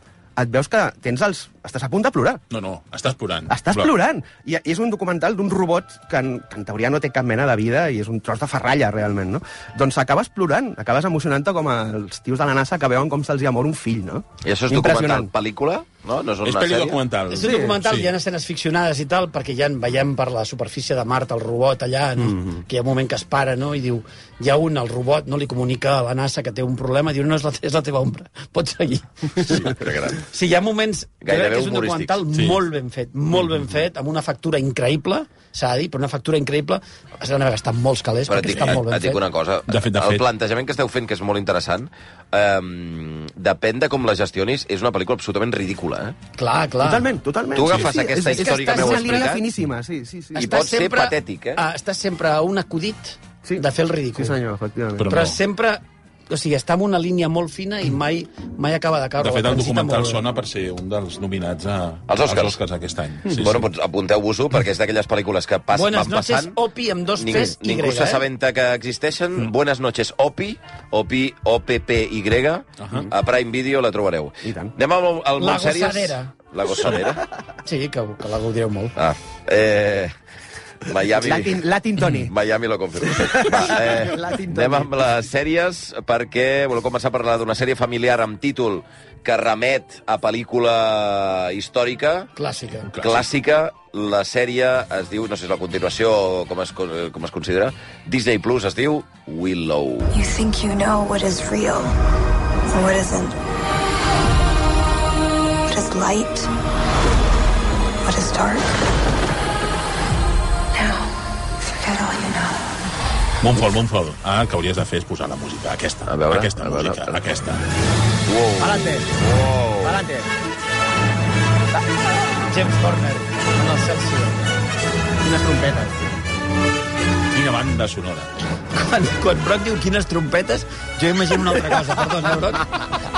et veus que tens els... estàs a punt de plorar. No, no, estàs plorant. Estàs plorant! I, i és un documental d'un robot que en, que en teoria no té cap mena de vida i és un tros de ferralla, realment, no? Doncs acabes plorant, acabes emocionant-te com els tios de la NASA que veuen com se'ls hi ha mort un fill, no? I això és documental, pel·lícula? No? No és una És pel·li documental. És un documental, sí. hi ha escenes ficcionades i tal, perquè ja en veiem per la superfície de Mart, el robot allà, no? mm Mhm. -hmm. que hi ha un moment que es para no? i diu, hi ha un, el robot no li comunica a la NASA que té un problema, diu, no, és la, és la teva ombra, pots seguir. Sí, que gran. Sí, hi ha moments... jo Gairebé crec que és un humorístics. documental Sí. Mhm. molt ben fet, molt ben fet, amb una factura increïble, s'ha de dir, però una factura increïble, s'ha d'anar gastant molts calés, Però perquè et dic, està molt ben et dic fet. una cosa. De fet, de el fet. plantejament que esteu fent, que és molt interessant, eh, depèn de com la gestionis, és una pel·lícula absolutament ridícula. Eh? Clar, clar. Totalment, totalment. Tu agafes aquesta és- és història que estàs m'heu en línia explicat? finíssima, sí, sí, sí. I pot ser patètic, eh? Ah, estàs sempre a un acudit sí. de fer el ridícul. Sí, senyor, efectivament. Però, però no. sempre... O sigui, està en una línia molt fina i mai, mai acaba de caure. De fet, La el transita documental molt bé. sona per ser un dels nominats a, Als Oscars. als Oscars aquest any. Sí, bueno, doncs apunteu-vos-ho, perquè és d'aquelles pel·lícules que pas, Buenas van noches, passant... Opi, amb dos Ningú, Ps i ningú grega, eh? s'assabenta que existeixen. Mm. Buenas noches, OPI, OPI, O-P-P-Y, a Prime Video la trobareu. I tant. Anem al, al La Montsèries? gossadera. La gossadera. Sí, que, que la gaudireu molt. Ah, eh... Miami... Latin, Latin Tony. Miami lo confirma. Va, eh, anem amb les sèries, perquè voleu començar a parlar d'una sèrie familiar amb títol que remet a pel·lícula històrica, Clàssica. clàssica. La sèrie es diu, no sé si és la continuació o com es, co- com es considera, Disney Plus es diu Willow. You think you know what is real and what isn't. What is light? What is dark? Now, forget all you know. Montfort, Montfort. Ah, el que hauries de fer és posar la música. Aquesta, a veure, aquesta a veure, música, aquesta. Wow. Adelante. Wow. Adelante. James Horner, amb el Celsius. Mm. Quines trompetes. Quina banda sonora. Quan, quan Brock diu quines trompetes, jo imagino una altra cosa. Perdona, Brock.